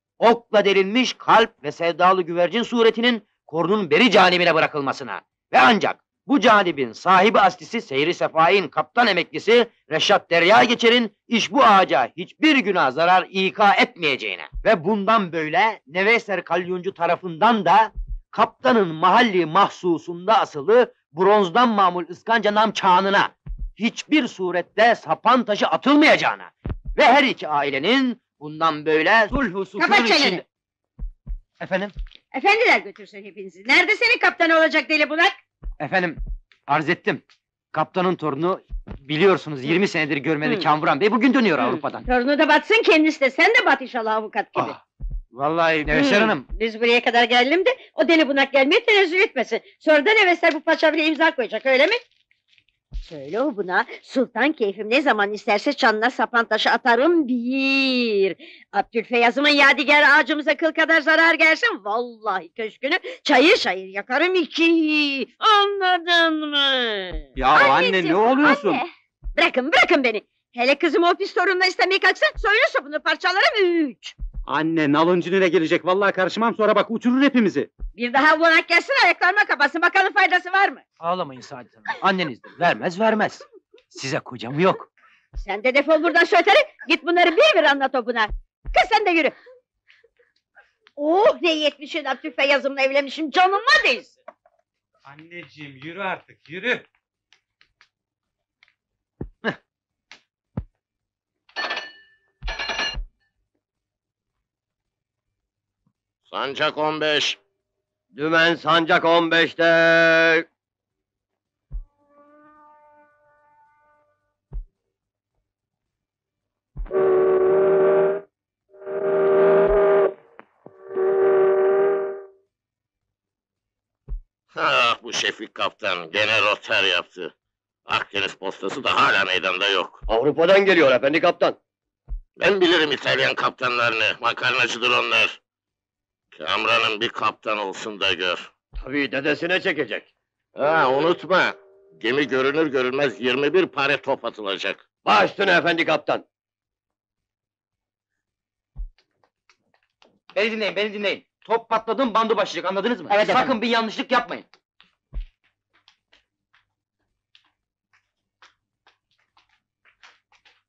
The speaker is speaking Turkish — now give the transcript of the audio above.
okla delinmiş kalp ve sevdalı güvercin suretinin korunun beri canibine bırakılmasına ve ancak bu canibin sahibi aslisi Seyri Sefai'nin kaptan emeklisi Reşat Derya Geçer'in iş bu ağaca hiçbir günah zarar ika etmeyeceğine ve bundan böyle Neveser Kalyoncu tarafından da kaptanın mahalli mahsusunda asılı bronzdan mamul ıskanca nam çağınına hiçbir surette sapan taşı atılmayacağına ve her iki ailenin bundan böyle sulhu sukun Kapat çeneni! içinde... Efendim? Efendiler götürsün hepinizi. Nerede senin kaptanı olacak deli bunak? Efendim, arz ettim. Kaptanın torunu biliyorsunuz 20 senedir görmedi Hı. Kamuran Bey bugün dönüyor. Avrupa'dan. Torunu da batsın kendisi de. Sen de bat inşallah avukat gibi. Ah, vallahi Nevşer Hı, Hanım, Biz buraya kadar gelelim de o deli bunak gelmeye tenezzül etmesin. Sonra da Nevesler bu paçavraya imza koyacak öyle mi? Söyle o buna. Sultan keyfim ne zaman isterse çanına sapan taşı atarım bir. Abdülfeyaz'ımın yadigar ağacımıza kıl kadar zarar gelsin. Vallahi köşkünü çayır çayır yakarım iki. Anladın mı? Ya anne ne oluyorsun? Bırakın bırakın beni. Hele kızımı o pis torunla istemeye kalksa söylüyorsa bunu parçalarım üç. Anne nalıncı gelecek vallahi karışmam sonra bak uçurur hepimizi. Bir daha bunak gelsin ayaklarıma kapasın bakalım faydası var mı? ağlamayın Saadet Hanım. Annenizdir, vermez vermez. Size kocam yok. Sen de defol buradan söteri git bunları bir bir anlat o buna. Kız sen de yürü. Oh ne yetmişin Abdülfe yazımla evlenmişim canıma değsin. Anneciğim yürü artık yürü. Sancak 15. Dümen sancak 15'te. Ah bu Şefik kaptan gene roter yaptı. Akdeniz postası da hala meydanda yok. Avrupa'dan geliyor efendi kaptan. Ben bilirim İtalyan kaptanlarını. Makarnacıdır onlar. Kamran'ın bir kaptan olsun da gör. Tabii dedesine çekecek. Ha unutma. Gemi görünür görünmez 21 pare top atılacak. Baş üstüne efendi kaptan. Beni dinleyin, beni dinleyin. Top patladım, bandı başlayacak anladınız mı? Evet Sakın efendim. bir yanlışlık yapmayın.